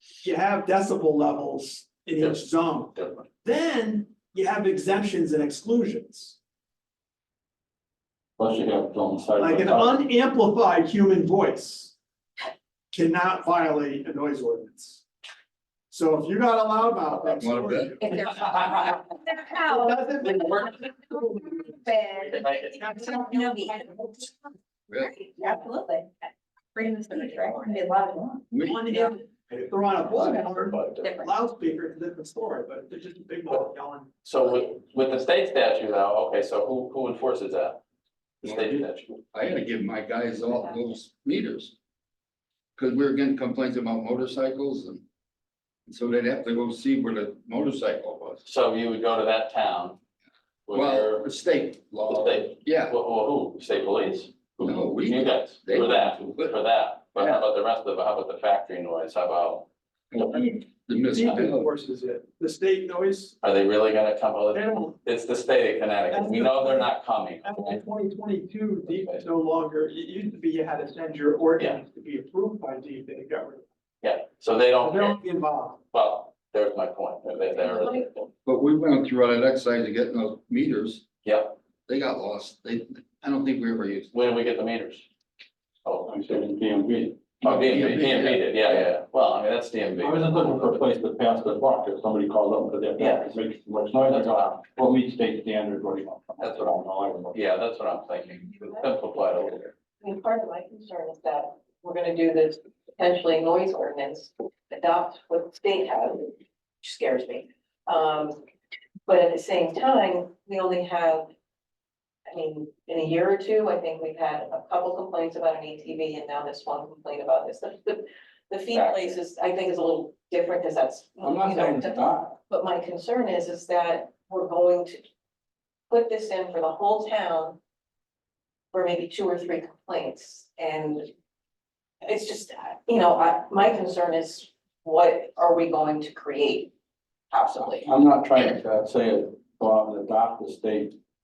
you have decibel levels in Yeah. each zone. Different. Then you have exemptions and exclusions, Plus you have on side. like an unamplified human voice. Cannot violate a noise ordinance. So if you got a loudmouth next One door of to you. If they're. Their it cow. doesn't make Bed. No, the animal. Yeah. Absolutely. Bring this to the track, they love it. We- one amp- if they're on a bullhorn, Different. loudspeaker, it's a different story, but they're just a big mouth yelling. So with, with the state statute though, okay, so who, who enforces that? The state statute. I had to give my guys all those meters. Cause we were getting complaints about motorcycles and. and So they'd have to go see where the motorcycle was. So you would go to that town with Well, your, the state the law, state, yeah, well, well, who, state police? Who- No, we- You guys, they- for that, for that, but how about the rest of, how about the factory noise, how about, the Deep municipal, enforces it, the state noise, are they really gonna come? they don't, It's the state of Connecticut, we know they're not coming, after twenty twenty-two, deep is no longer, it used to be you had to send your ordinance to be approved by deep, they got rid of it. yeah, so But they don't, They care. don't get involved, well, there's my point, they're, they're, but we went through all that exercise of getting those meters, yeah, they got lost, they, I don't think we ever used. when do we get the meters? Oh, I'm saying DMV. Oh, DMV, DMV did, yeah, yeah, well, I mean, that's I was DMV. just looking for a place to pass the buck, if somebody called up for that, Yeah. that makes much noise, I That's go, what I'm, well, meet state standard, what do you want? That's what I'm- yeah, that's what I'm thinking, simplify it a little bit. I mean, part of my concern is that we're gonna do this potentially noise ordinance, adopt what the state has, which scares me. Um, but at the same time, we only have, I mean, in a year or two, I think we've had a couple complaints about an ATV and now this one complaint about this. The- The, the fee place is, I think is a little different because that's. I'm not you know, saying it's not, but my concern is, is that we're going to put this in for the whole town for maybe two or three complaints, and it's just, you know, I, my concern is what are we going to create possibly? I'm not trying to uh, say, it, go out and adopt the state